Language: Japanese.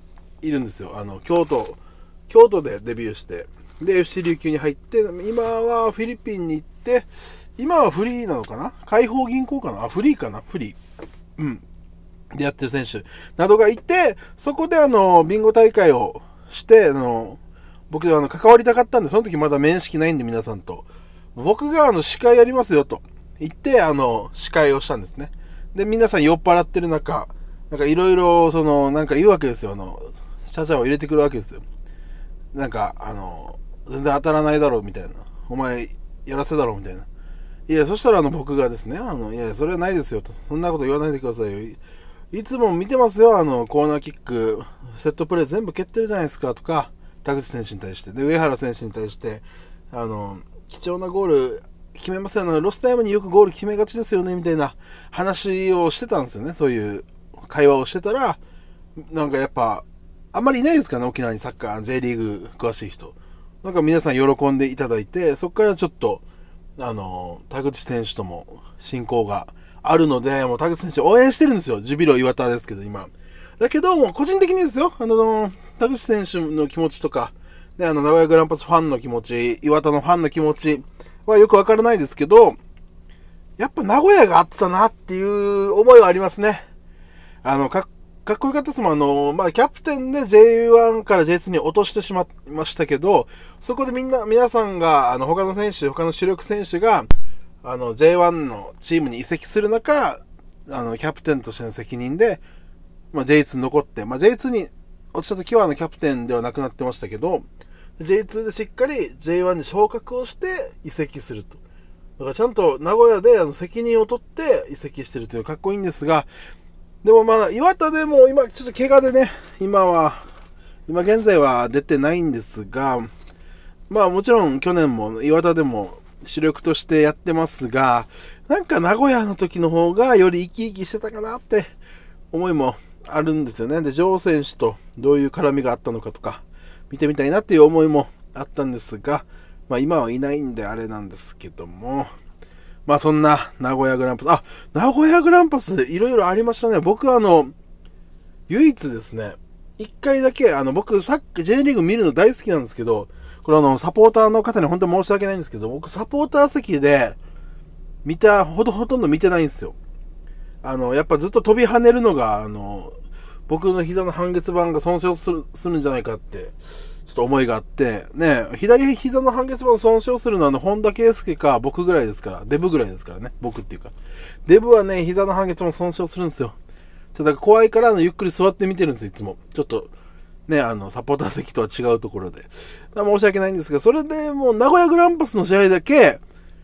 いるんですよ。あの、京都、京都でデビューして、で、FC 琉球に入って、今はフィリピンに行って、今はフリーなのかな？解放銀行かな？あ、フリーかな？フリー。うん。でやってる選手などがいて、そこであの、ビンゴ大会をして、あの、僕はあの、関わりたかったんで、その時まだ面識ないんで皆さんと。僕があの、司会やりますよと。行って、あの、司会をしたんですね。で、皆さん酔っ払ってる中、なんかいろいろ、その、なんか言うわけですよ。あの、チャチャを入れてくるわけですよ。なんか、あの、全然当たらないだろうみたいな。お前、やらせだろうみたいな。いや、そしたらあの僕がですね、あの、いや、それはないですよと。そんなこと言わないでくださいよ。いつも見てますよ、あの、コーナーキック、セットプレー全部蹴ってるじゃないですか、とか、田口選手に対して。で、上原選手に対して、あの、貴重なゴール決めますよね。ロスタイムによくゴール決めがちですよね、みたいな話をしてたんですよね。そういう会話をしてたら、なんかやっぱ、あんまりいないですかね、沖縄にサッカー、J リーグ詳しい人。なんか皆さん喜んでいただいて、そこからちょっと、あの、田口選手とも親交があるので、もう田口選手応援してるんですよ。ジュビロ岩田ですけど、今。だけど、もう個人的にですよ、あの、田口選手の気持ちとか、で、あの、名古屋グランパスファンの気持ち、岩田のファンの気持ち、はよくわからないですけど、やっぱ名古屋があってたなっていう思いはありますね。あの、かかっこよかったですもん。あの、まあ、キャプテンで J1 から J2 に落としてしまいましたけど、そこでみんな、皆さんが、あの、他の選手、他の主力選手が、あの、J1 のチームに移籍する中、あの、キャプテンとしての責任で、まあ、J2 に残って、まあ、J2 に落ちた時は、あの、キャプテンではなくなってましたけど、J2 でしっかり J1 に昇格をして移籍すると。だからちゃんと名古屋であの責任を取って移籍してるというかっこいいんですが、でもまあ、岩田でも今ちょっと怪我でね、今は、今現在は出てないんですが、まあもちろん去年も岩田でも主力としてやってますが、なんか名古屋の時の方がより生き生きしてたかなって思いもあるんですよね。で、ジョー選手とどういう絡みがあったのかとか、見てみたいなっていう思いもあったんですが、まあ今はいないんであれなんですけども、まあそんな名古屋グランパス、あ、名古屋グランパスいろいろありましたね。僕あの、唯一ですね、一回だけ、あの僕サッカー、J リーグ見るの大好きなんですけど、これあの、サポーターの方に本当に申し訳ないんですけど、僕サポーター席で見た、ほとほとんど見てないんですよ。あの、やっぱずっと飛び跳ねるのが、あの、僕の膝の半月板が損傷するするんじゃないかって、ちょっと思いがあって、ね、左膝の半月板を損傷するのは、あの、本田圭佑か僕ぐらいですから、デブぐらいですからね、僕っていうか。デブはね、膝の半月板損傷するんですよ。ちょっとだか怖いから、あの、ゆっくり座って見てるんですよ、いつも。ちょっと、ね、あの、サポーター席とは違うところで。申し訳ないんですが、それでもう、名古屋グランパスの試合だけ、